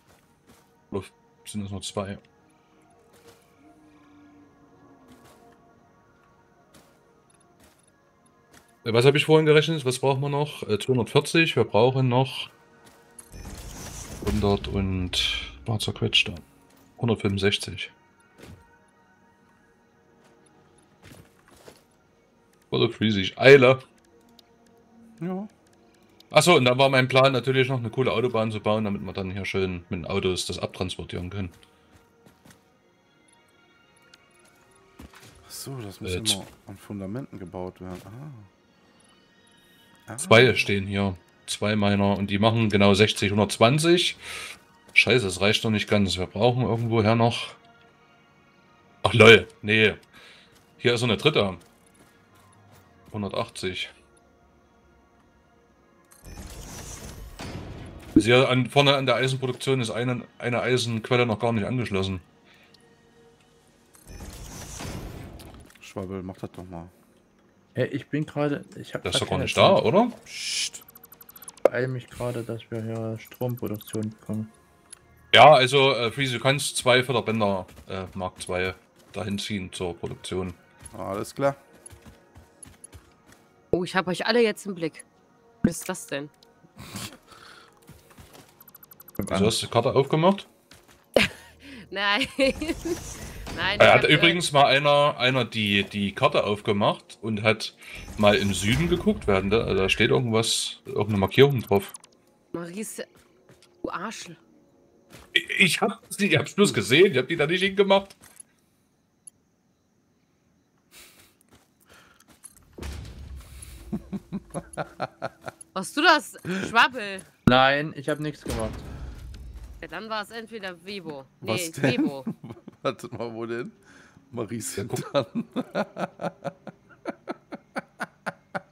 Oder sind es noch zwei? Äh, Was habe ich vorhin gerechnet? Was brauchen wir noch? Äh, 240. Wir brauchen noch 100 und war zerquetscht da. 165. Oder friesig. Eile. Ja. Achso, und dann war mein Plan natürlich noch eine coole Autobahn zu bauen, damit wir dann hier schön mit den Autos das abtransportieren können. Ach so, das muss Äh, immer an Fundamenten gebaut werden. Ah. ah. Zwei stehen hier. Zwei meiner und die machen genau 60, 120. Scheiße, das reicht noch nicht ganz. Wir brauchen irgendwoher noch. Ach lol, nee. Hier ist so eine dritte. 180. Ist Hier an, vorne an der Eisenproduktion ist eine, eine Eisenquelle noch gar nicht angeschlossen. Schwabbel, mach das doch mal. Ja, ich bin gerade. Ich habe Das ist doch gar nicht da, oder? Psst. beeile mich gerade, dass wir hier Stromproduktion bekommen. Ja, also äh, Freeze, du kannst zwei Förderbänder äh, Mark II dahin ziehen zur Produktion. Alles klar. Oh, ich habe euch alle jetzt im Blick. Was ist das denn? Wieso hast du die Karte aufgemacht? Nein. Nein. Da ich hat hab, übrigens mal einer, einer die, die Karte aufgemacht und hat mal im Süden geguckt. Werden da, da steht irgendwas, irgendeine Markierung drauf. Äh, Maries, du Arschl. Ich, ich hab's nicht, ich hab's bloß gesehen, ich hab die da nicht hingemacht. Was du das? Schwabbel. Nein, ich habe nichts gemacht. Ja, dann war es entweder Webo. Nee, Was denn? Webo. Warte mal, wo denn? Maries. Hintern.